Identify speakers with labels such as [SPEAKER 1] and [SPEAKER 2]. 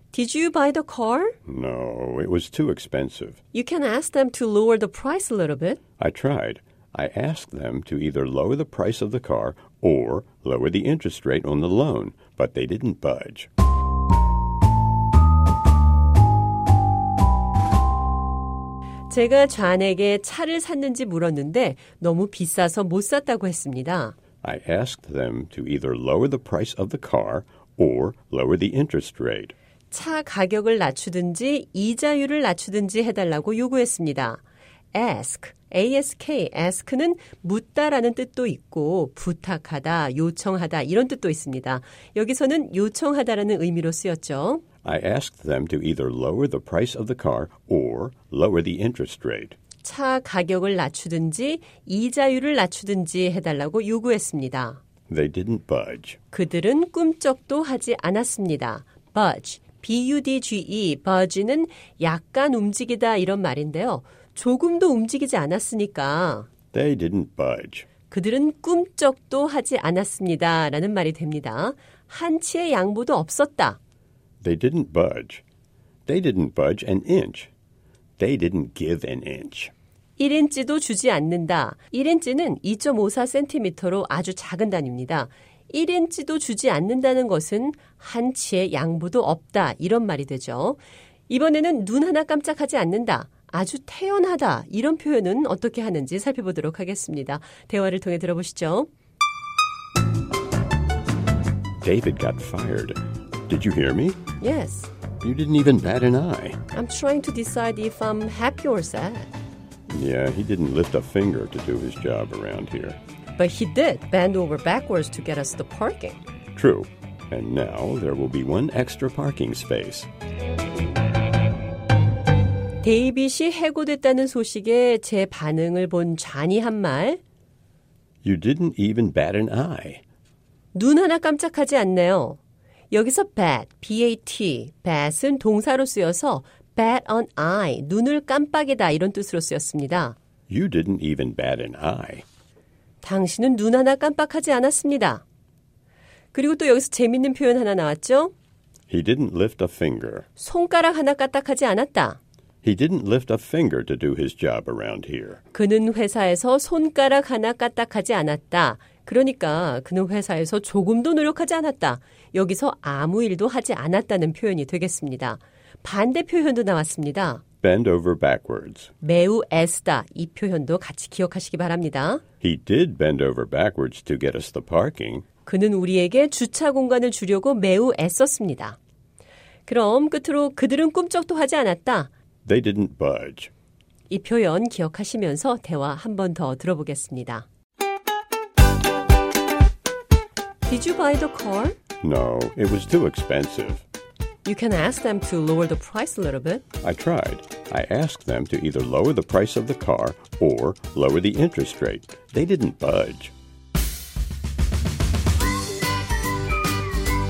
[SPEAKER 1] Did you buy the car?
[SPEAKER 2] No, it was too expensive.
[SPEAKER 1] You can ask them to lower the price a little bit.
[SPEAKER 2] I tried. I asked them to either lower the price of the car or lower the interest rate on the loan, but they didn't budge.
[SPEAKER 1] 제가 좌에게 차를 샀는지 물었는데 너무 비싸서 못 샀다고 했습니다.
[SPEAKER 2] I asked them to either lower the price of the car or lower the interest rate.
[SPEAKER 1] 차 가격을 낮추든지 이자율을 낮추든지 해달라고 요구했습니다. ask, ask, ask는 묻다라는 뜻도 있고 부탁하다, 요청하다 이런 뜻도 있습니다. 여기서는 요청하다라는 의미로 쓰였죠.
[SPEAKER 2] I asked them to either lower the price of the car or lower the interest rate.
[SPEAKER 1] 차 가격을 낮추든지 이자율을 낮추든지 해달라고 요구했습니다.
[SPEAKER 2] They didn't budge.
[SPEAKER 1] 그들은 꿈쩍도 하지 않았습니다. budge, b-u-d-g-e, E, budge는 약간 움직이다 이런 말인데요. 조금도 움직이지 않았으니까
[SPEAKER 2] They didn't budge.
[SPEAKER 1] 그들은 꿈쩍도 하지 않았습니다. 라는 말이 됩니다. 한치의 양보도 없었다.
[SPEAKER 2] They didn't budge. They didn't budge an inch. They didn't give an inch.
[SPEAKER 1] 1인치도 주지 않는다. 1인치는 2.54cm로 아주 작은 단위입니다. 1인치도 주지 않는다는 것은 한치의 양보도 없다. 이런 말이 되죠. 이번에는 눈 하나 깜짝하지 않는다. 아주 태연하다. 이런 표현은 어떻게 하는지 살펴보도록 하겠습니다. 대화를 통해 들어보시죠.
[SPEAKER 2] David got fired. Did you hear me?
[SPEAKER 1] Yes.
[SPEAKER 2] You didn't even bat an eye.
[SPEAKER 1] I'm trying to decide if I'm happy or sad.
[SPEAKER 2] Yeah, he didn't lift a finger to do his job around here.
[SPEAKER 1] But he did bend over backwards to get us the parking.
[SPEAKER 2] True. And now there will be one extra parking space.
[SPEAKER 1] 데이빗이 해고됐다는 소식에 제 반응을 본 좌니 한 말.
[SPEAKER 2] You didn't even bat an eye.
[SPEAKER 1] 눈 하나 깜짝하지 않네요. 여기서 bat, bat, bat은 동사로 쓰여서 bat on eye, 눈을 깜빡이다 이런 뜻으로 쓰였습니다.
[SPEAKER 2] You didn't even bat an eye.
[SPEAKER 1] 당신은 눈 하나 깜빡하지 않았습니다. 그리고 또 여기서 재밌는 표현 하나 나왔죠?
[SPEAKER 2] He didn't lift a finger.
[SPEAKER 1] 손가락 하나 까딱하지 않았다.
[SPEAKER 2] He didn't lift a finger to do his job around here.
[SPEAKER 1] 그는 회사에서 손가락 하나 까딱하지 않았다. 그러니까 그는 회사에서 조금도 노력하지 않았다. 여기서 아무 일도 하지 않았다는 표현이 되겠습니다. 반대 표현도 나왔습니다.
[SPEAKER 2] Bend over backwards.
[SPEAKER 1] 매우 애쓰다. 이 표현도 같이 기억하시기 바랍니다.
[SPEAKER 2] He did bend over backwards to get us the parking.
[SPEAKER 1] 그는 우리에게 주차 공간을 주려고 매우 애썼습니다. 그럼 끝으로 그들은 꿈쩍도 하지 않았다.
[SPEAKER 2] They didn't budge.
[SPEAKER 1] 이 표현 기억하시면서 대화 한 번 더 들어보겠습니다. Did you buy the car?
[SPEAKER 2] No, it was too expensive.
[SPEAKER 1] You can ask them to lower the price a little bit.
[SPEAKER 2] I tried. I asked them to either lower the price of the car or lower the interest rate. They didn't budge.